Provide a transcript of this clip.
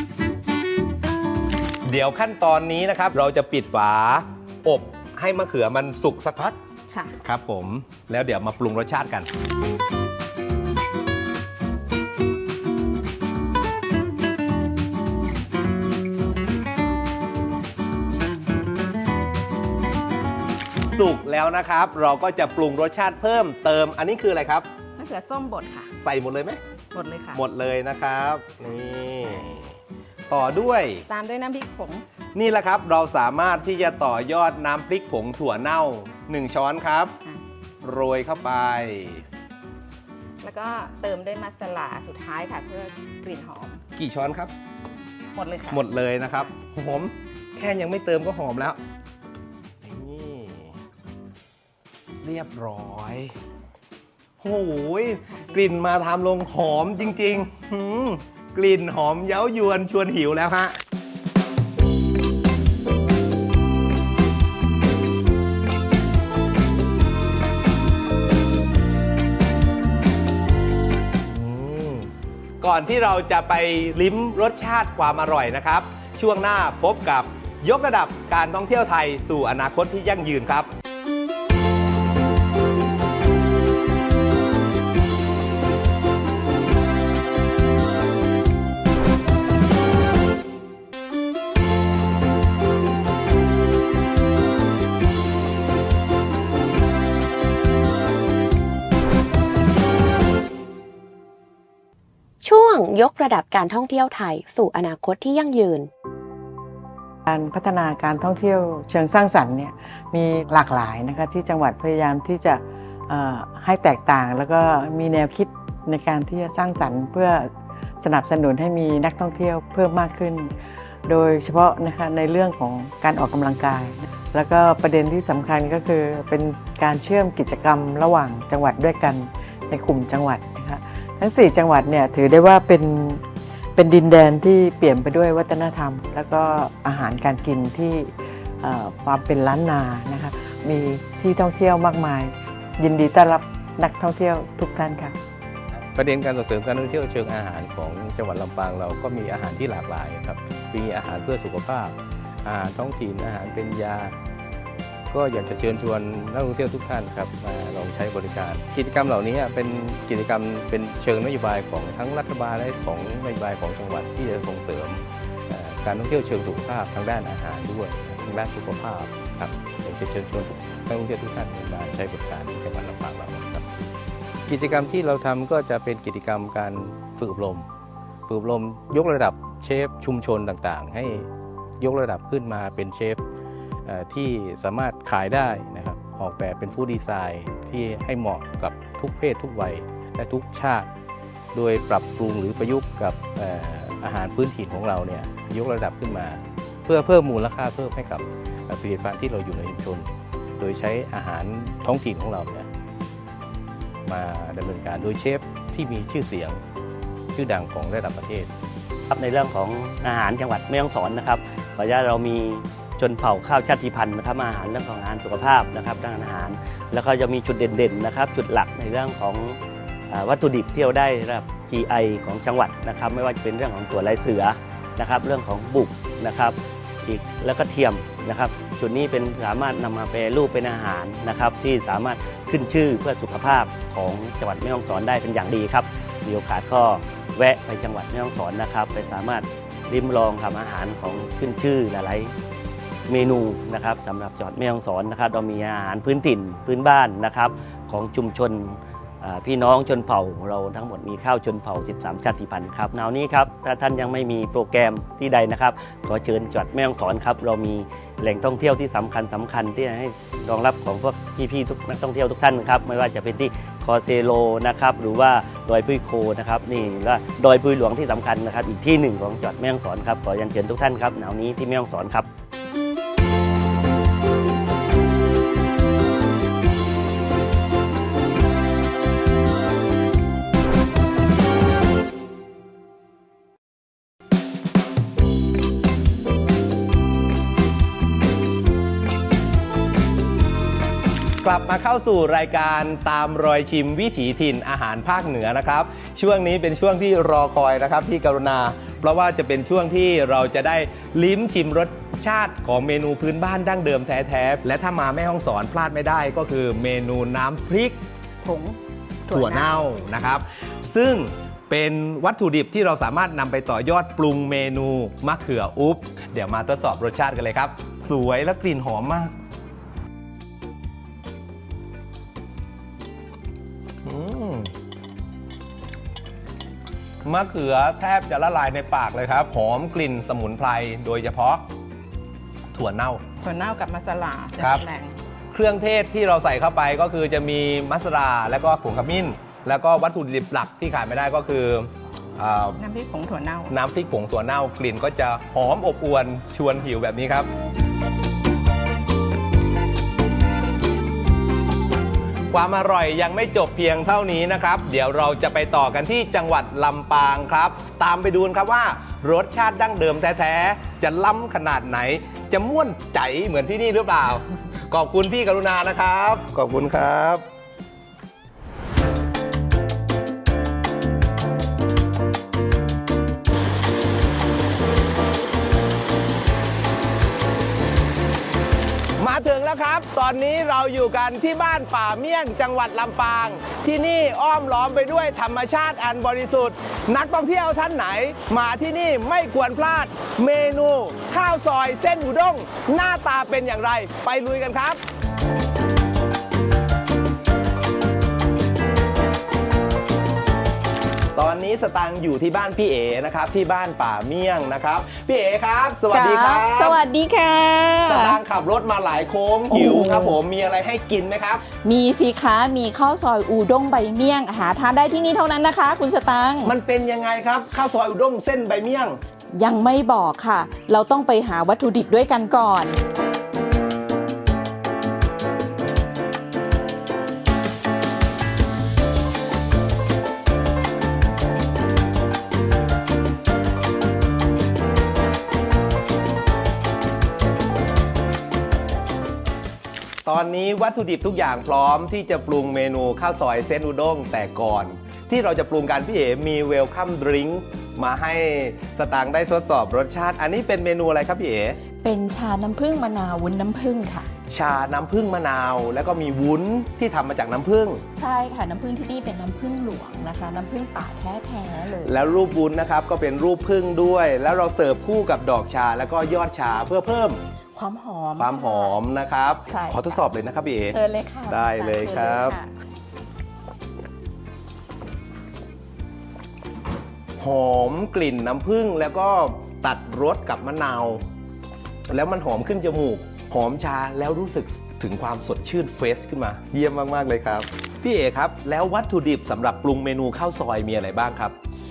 เดี๋ยวขั้นตอนนี้นะครับ เราจะปิดฝาอบให้มะเขือมันสุกสักพักค่ะ ครับผมแล้วเดี๋ยวมาปรุงรสชาติกัน สุกแล้วนะครับ เราก็จะปรุงรสชาติเพิ่มเติม อันนี้คืออะไรครับ มะเขือส้มบดค่ะ ใส่หมดเลยไหมหมดเลยค่ะ หมดเลยนะครับ นี่ต่อด้วย ตามด้วยน้ำพริกผง นี่แหละครับเราสามารถที่จะต่อยอดน้ำพริกผงถั่วเน่า 1 ช้อนครับ ค่ะ โรยเข้าไป แล้วก็เติมด้วยมัสลาสุดท้ายค่ะ เพื่อกลิ่นหอม กี่ช้อนครับ หมดเลยค่ะ หมดเลยนะครับหอมแค่ยังไม่เติมก็หอมแล้ว เรียบร้อยโอ้โหยกลิ่นมาทำลงหอมจริงๆหืมกลิ่นหอมเย้ายวนชวนหิวแล้วฮะก่อนที่เราจะไปลิ้มรสชาติความอร่อยนะครับ ช่วงหน้าพบกับยกระดับการท่องเที่ยวไทยสู่อนาคตที่ยั่งยืนครับ ยกระดับการท่องเที่ยวไทยสู่อนาคตที่ยั่งยืน การพัฒนาการท่องเที่ยวเชิงสร้างสรรค์เนี่ยมีหลากหลายนะคะที่จังหวัดพยายามที่จะให้แตกต่าง แล้วก็มีแนวคิดในการที่จะสร้างสรรค์ เพื่อสนับสนุนให้มีนักท่องเที่ยวเพิ่มมากขึ้น โดยเฉพาะนะคะในเรื่องของการออกกำลังกาย แล้วก็ประเด็นที่สำคัญก็คือเป็นการเชื่อมกิจกรรมระหว่างจังหวัดด้วยกันในกลุ่มจังหวัด ทั้ง 4 จังหวัดเนี่ยถือได้ว่าเป็นเป็นดินแดนที่เปลี่ยนไปด้วยวัฒนธรรม แล้วก็อาหารการกินที่ความเป็นล้านนานะคะมีที่ท่องเที่ยวมากมาย ยินดีต้อนรับนักท่องเที่ยวทุกท่านค่ะประเด็นการส่งเสริมการท่องเที่ยวเชิงอาหารของจังหวัดลำปางเราก็มีอาหารที่หลากหลายครับมีอาหารเพื่อสุขภาพอาหารท้องถิ่นอาหารเป็นยา ก็อยากจะเชิญชวนนักท่องเที่ยวทุกท่านครับมาลองใช้บริการ กิจกรรมเหล่านี้เป็นกิจกรรมเป็นเชิงนโยบายของทั้งรัฐบาลและของนโยบายของจังหวัดที่จะส่งเสริม การท่องเที่ยวเชิงสุขภาพทางด้านอาหารด้วยทางด้านสุขภาพครับอยากจะเชิญชวนนักท่องเที่ยวทุกท่านมาใช้บริการที่จังหวัดลำปางเราครับกิจกรรมที่เราทำก็จะเป็นกิจกรรมการฝึกอบรมฝึกอบรมยกระดับเชฟชุมชนต่างๆ ให้ยกระดับขึ้นมาเป็นเชฟ ที่สามารถขายได้นะครับออกแบบเป็นฟู้ดดีไซน์ที่ให้เหมาะกับทุกเพศทุกวัยและทุกชาติ โดยปรับปรุงหรือประยุกต์กับอาหารพื้นถิ่นของเราเนี่ยยกระดับขึ้นมา เพื่อเพิ่มมูลค่าเพิ่มให้กับผลิตภัณฑ์ที่เราอยู่ในชุมชน โดยใช้อาหารท้องถิ่นของเราเนี่ยมาดำเนินการโดยเชฟที่มีชื่อเสียงชื่อดังของระดับประเทศครับในเรื่องของอาหารจังหวัดแม่ฮ่องสอนนะครับขออนุญาเรามี ชนเผ่าข้าวชาติพันธุ์นะครับอาหารเรื่องของอาหารสุขภาพนะครับด้านอาหาร แล้วก็จะมีจุดเด่นๆนะครับ จุดหลักในเรื่องของวัตถุดิบที่เราได้รับ GI ของจังหวัดนะครับ ไม่ว่าจะเป็นเรื่องของตัวลายเสือนะครับ เรื่องของบุกนะครับ อีกแล้วก็เทียมนะครับ จุดนี้เป็นสามารถนำมาแปรรูปเป็นอาหารนะครับ ที่สามารถขึ้นชื่อเพื่อสุขภาพของจังหวัดแม่ฮ่องสอนได้เป็นอย่างดีครับมีโอกาสก็แวะไปจังหวัดแม่ฮ่องสอนนะครับ ไปสามารถริมลองทำอาหารของขึ้นชื่อหลาย เมนูนะครับสำหรับจังหวัดแม่ฮ่องสอนนะครับ เรามีอาหารพื้นถิ่นพื้นบ้านนะครับ ของชุมชนพี่น้องชนเผ่าเราทั้งหมดมีข้าวชนเผ่า 13 ชาติพันธุ์ครับนาวนี้ครับถ้าท่านยังไม่มีโปรแกรมที่ใดนะครับ ขอเชิญจัดแม่ฮ่องสอนครับ เรามีแหล่งท่องเที่ยวที่สำคัญสำคัญที่จะให้รองรับของพวกพี่ๆทุกนักท่องเที่ยวทุกท่านครับไม่ว่าจะเป็นที่คอเซโลนะครับหรือว่าดอยพุยโคนะครับนี่และดอยพุยหลวงที่สำคัญนะครับ อีกที่หนึ่งของจัดแม่ฮ่องสอนครับขอเรียนเชิญทุกท่านครับหนาวนี้ที่แม่ฮ่องสอนครับ กลับมาเข้าสู่รายการตามรอยชิมวิถีถิ่นอาหารภาคเหนือนะครับ ช่วงนี้เป็นช่วงที่รอคอยนะครับพี่กรุณา เพราะว่าจะเป็นช่วงที่เราจะได้ลิ้มชิมรสชาติของเมนูพื้นบ้านดั้งเดิมแท้ๆและถ้ามาแม่ห้องสอนพลาดไม่ได้ก็คือเมนูน้ำพริกผงถั่วเน่านะครับ ซึ่งเป็นวัตถุดิบที่เราสามารถนำไปต่อยอดปรุงเมนูมะเขืออุ๊บเดี๋ยวมาทดสอบรสชาติกันเลยครับ สวยและกลิ่นหอมมาก มะเขือแทบจะละลายในปากเลยครับ หอมกลิ่นสมุนไพรโดยเฉพาะถั่วเน่า ถั่วเน่ากับมัสลาจะครับ แรงเครื่องเทศที่เราใส่เข้าไปก็คือจะมีมัสลาแล้วก็ผงขมิ้น แล้วก็วัตถุดิบหลักที่ขาดไม่ได้ก็คือเออน้ำพริกผงถั่วเน่า น้ำพริกผงถั่วเน่ากลิ่นก็จะหอมอบอวนชวนหิวแบบนี้ครับ ความอร่อยยังไม่จบเพียงเท่านี้นะครับ เดี๋ยวเราจะไปต่อกันที่จังหวัดลำปางครับ ตามไปดูนครับว่ารสชาติดั้งเดิมแท้ๆจะล้ำขนาดไหน จะม่วนใจเหมือนที่นี่หรือเปล่า ขอบคุณพี่กรุณานะครับ ขอบคุณครับ ถึงแล้วครับ ตอนนี้เราอยู่กันที่บ้านป่าเมี่ยงจังหวัดลำปาง ที่นี่อ้อมล้อมไปด้วยธรรมชาติอันบริสุทธิ์ นักท่องเที่ยวท่านไหน มาที่นี่ไม่ควรพลาด เมนู ข้าวซอยเส้นอุด้งหน้าตาเป็นอย่างไร ไปลุยกันครับ ตอนนี้สตังค์อยู่ที่บ้านพี่เอนะครับที่บ้านป่าเมี่ยงนะครับพี่เอครับ สวัสดีครับ สวัสดีค่ะ สตางค์ขับรถมาหลายโค้งหิวโอ้ครับผมมีอะไรให้กินไหมครับ มีสิคะมีข้าวซอยอูด้งใบเมี่ยง หาทานได้ที่นี่เท่านั้นนะคะ คุณสตังค์มันเป็นยังไงครับข้าวซอยอุด้งเส้นใบเมี่ยง ยังไม่บอกค่ะ เราต้องไปหาวัตถุดิบด้วยกันก่อน อนนี้วัตถุดิบทุกอย่างพร้อมที่จะปรุงเมนูข้าวซอยเส้นอุด้งแต่ก่อน ที่เราจะปรุงกันพี่เอ๋มีเวลคัมดริงก์มาให้สตางค์ได้ทดสอบรสชาติ อันนี้เป็นเมนูอะไรครับพี่เอ๋เป็นชาน้ำผึ้งมะนาววุ้นน้ำผึ้งค่ะ ชาน้ำผึ้งมะนาว แล้วก็มีวุ้นที่ทำมาจากน้ำผึ้ง ใช่ค่ะน้ำผึ้งที่นี่เป็นน้ำผึ้งหลวงนะคะ น้ำผึ้งป่าแท้ๆเลย แล้วรูปวุ้นนะครับก็เป็นรูปผึ้งด้วย แล้วเราเสิร์ฟคู่กับดอกชาแล้วก็ยอดชาเพื่อเพิ่ม ความหอมความหอมนะครับ ใช่ ขอทดสอบเลยนะครับพี่เอ๋ เชิญเลยค่ะได้เลยครับ เชิญเลยะหอมกลิ่นน้ำผึ้งแล้วก็ตัดรสกับมะนาว แล้วมันหอมขึ้นจมูก หอมชาแล้วรู้สึกถึงความสดชื่นเฟสขึ้นมา เยี่ยมมาก ๆ เลยครับ พี่เอครับ แล้ววัตถุดิบสำหรับปรุงเมนูข้าวซอยมีอะไรบ้างครับ